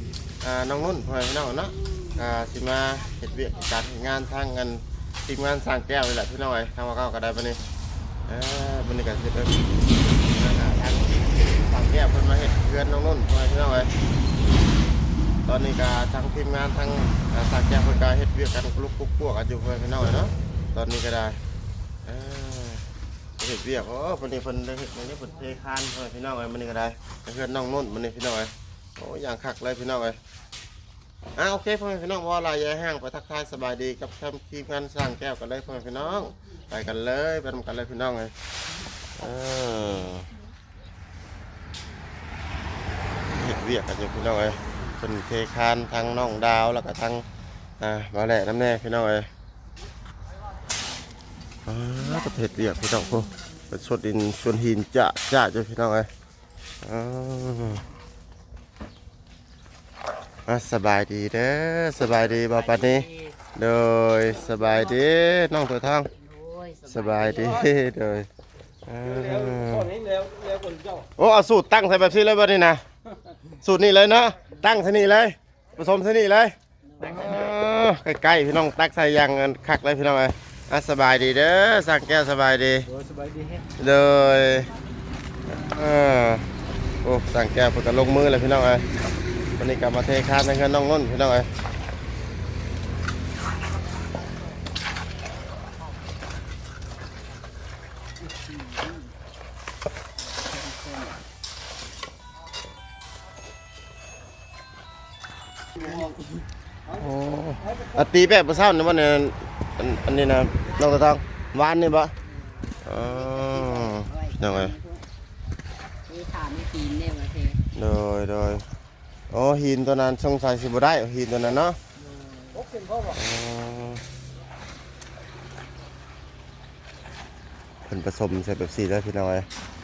อ่าน้องนุ่นพ่อแม่พี่น้องเนาะอ่าสิมาเฮ็ดเวียกการเฮ็ดงานทางเงินทีมงานสร้างแก้วนี่แหละพี่น้องเอ้ทางบ่าวก้าวก็ได้บัดนี้เอ่าบัดนี้ก็สิเป็นอ่าทางสร้างแก้วเพิ่นมาเฮ็ดเพื่อนน้องนุ่นพ่อนพี่น้องเอ้ ตอนนี้ก็ทางทีมงานทางสากแก้วเพิ่นก็เฮ็ดเวียกกันลุกกุ๊กพวกกันอยู่เพิ่อนพี่น้องเนาะตอนนี้ก็ได้เอ่อเฮ็ดเวียกโอ้วันนี้เพิ่นได้เฮ็ดมันนี้เพิ่นเทคานเพิ่อนพี่น้องเอ้ยมันนี้ก็ได้เพื่อนน้องนุ่นมันนี้พี่น้องเอ้ยโอ้อย่างคักเลยพี่น้องเอ้ยอ่าโอเคพ่อแม่พี่น้องว่าลายยายห้างไปทักทายสบายดีกับทางทีมงานสร้างแก้วกันเลยพ่อแม่พี่น้องไปกันเลยไปทำกันเลยพี่น้องเอ้ยเออเฮ็ดเวียกกันอยู่พี่น้องเอ้ย เป็นเทคานทางน้องดาวแล้วก็ทางอ่าบาแหล่น้ำแน่พี่น้องเอ้ยอ่าประเทศเรียกพี่น้องพวกเป็นสวนดินสวนหินจะจะจ้ะพี่น้องเอ้ยอ่าอ่าสบายดีเด้อสบายดีบ่ปานนี้ โดยสบายดีน้องตัวทองสบายดีโดยอ่าตอนนี้แล้วคนเจ้า โอ้เอาสูตรตั้งใส่แบบนี้เลยบ่นี่นะ สูตรนี้เลยเนาะ ตั้งใส่นี่เลยผสมใส่นี่เลยใกล้ๆพี่น้องตักใส่ยางกันคักเลยพี่น้องเอ้ยอะสบายดีเด้อสั่งแก้วสบายดีเลยสบายดีโดยเออโอ้สั่งแก้วเพิ่นก็ลงมือเลยพี่น้องเอ้ยวันนี้กลับมาเทคานในเงินน้องนุ่นพี่น้องเอ้ย โอ้อะตีแบบบ่เช้านี่บ่เนี่ยอันอันนี้นะน้องตะทองหวานนี่บ่อ๋อยังไงคือถามไม่ตีนเนี่ยมาเทโดยโดยโอ้หินตัวนั้นสงสัยสิบ่ได้หินตัวนั้นเนาะโอ้เป็นพ่อบอกอ๋อเป็นผสมใส่แบบสีได้พี่น้อย